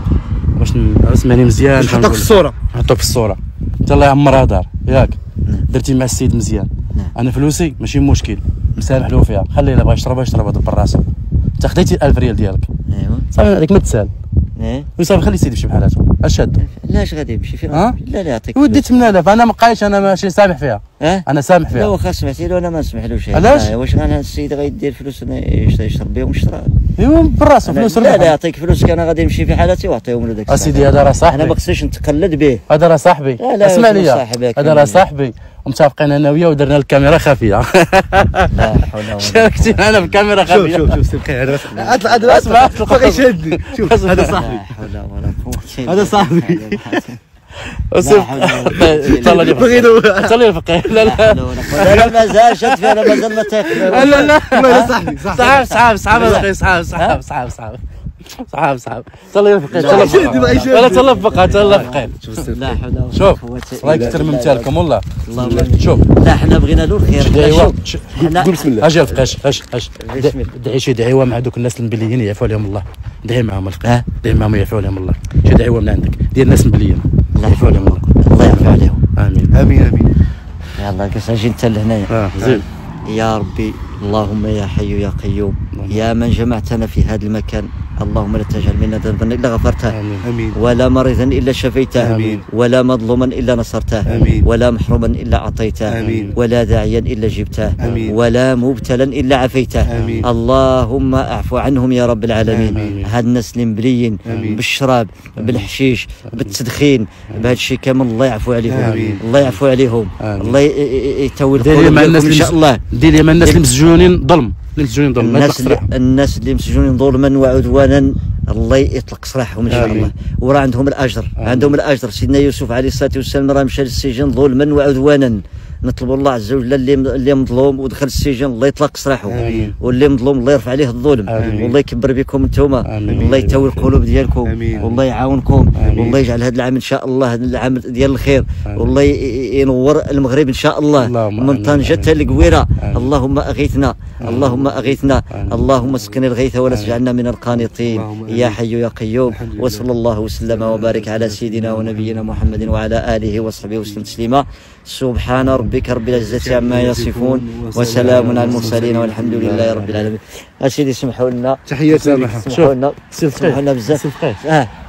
باش ن- اسمعني مزيان. نحطك في الصورة. نحطوك في الصورة. انت الله يعمرها دار ياك. درتي مع السيد مزيان. أنا فلوسي ماشي مشكل. مسامح له فيها. خليه الا بغى يشربها يشربها دبر راسه انت خديتي 1000 ريال ديالك. ايوا صافي عليك ما تسال. وصافي خلي سيدي يمشي بحالاته اش شادو لاش غادي يمشي فين ها؟ لا لا يعطيك ودي فلوس. 8000 أنا ما بقايش أنا ماشي سامح فيها. آه أنا سامح لا فيها واخا سمعتي له أنا ما نسمحلوش علاش؟ واش غانا السيد غيدير فلوس يشرب بهم يشرب ايوا براسه أنا- فلوس لا لا يعطيك فلوسك أنا غادي نمشي في حالتي وأعطيهم له داك أسيدي هذا راه أنا ما صاحبي خصنيش نتقلد به. هذا راه صاحبي. لا، لا، اسمع لي؟ هذا راه صاحبي. ومتفقين أنا وياه ودرنا الكاميرا خفية. لا حول ولا شاركتي معنا في كاميرا شوف خفية. شوف شوف سي بخير هذا هذا هذا اسمع، باغي يشدني. شوف هذا لا صاحبي هذا صاحبي. وسيف حول ولا قوة. تهلا لي بغي فقيه يدور. تهلا لي فقيه لا لا. لا لا مازال شد فيها لا مازال ما تأكل. لا لا هذا صاحبي صاحبي. صحاب صحاب صحاب يا فقيه صحاب صحاب تهلا لي فقيه تهلا فقيه. لا تهلا فقيه تهلا فقيه لا حول ولا شوف قوة الله يكثر من. مثالكم والله شوف. لا حنا بغينا له الخير. دعيوه قول بسم الله. أجي الفقيه اش اش. دعي شي دعيوه مع دوك الناس المبليين يعفو عليهم الله. دعي معاهم الفقيه ها؟ دعي معاهم يعفو عليهم الله. شي دعيوه من عندك. ديال الناس المبليين الله يعفو عليهم الله. الله يرفع عليهم. آمين. آمين آمين. يلا قص أجي أنت لهنايا آه زين. يا ربي اللهم يا حي يا قيوم. يا من جمعتنا في هذا المكان. اللهم لا تجعل منا ذنبا إلا غفرته آمين آمين ولا مريضا إلا شفيته آمين. ولا مظلوما إلا نصرته آمين. ولا محروما إلا أعطيته آمين. ولا داعيا إلا جبته آمين. ولا مبتلا إلا عافيته آمين. اللهم اعفو عنهم يا رب العالمين آمين. هاد الناس اللي مبليين آمين. بالشراب بالحشيش بالتدخين بهذا الشيء كامل الله يعفو عليهم آمين. الله يعفو عليهم آمين. الله ي- ي- يتوي ديري القلوب مع ديالكم الناس ان شاء الله ديري مع الناس اللي مسجونين ظلم اللي مسجونين ظلم ما الناس اللي الناس اللي مسجونين ظلما وعدوانا الله يطلق سراحهم إن شاء. الله. وراه عندهم الأجر. آمين. عندهم الأجر. سيدنا يوسف عليه الصلاة والسلام راه مشى للسجن ظلما وعدوانا. نطلب الله عز وجل اللي اللي مظلوم ودخل السجن الله يطلق سراحه. واللي مظلوم الله يرفع عليه الظلم. والله يكبر بكم آمين. والله يتوي القلوب ديالكم. والله يعاونكم. والله يجعل هذا العام إن شاء الله هذا العام ديال الخير. والله ينور المغرب إن شاء الله من. طنجة آمين. اللهم أغيثنا اللهم أغيثنا. اللهم اسقنا الغيث ولا تجعلنا من القانطين يا. حي يا قيوم. وصلى الله وسلم وبارك على سيدنا ونبينا محمد وعلى آله وصحبه وسلم تسليما سبحان ربك رب العزة عما يصفون وسلام على المرسلين والحمد لله رب العالمين. اسيدي سمحوا لنا. سامح. سمحوا لنا. سمحوا لنا بزاف. آه.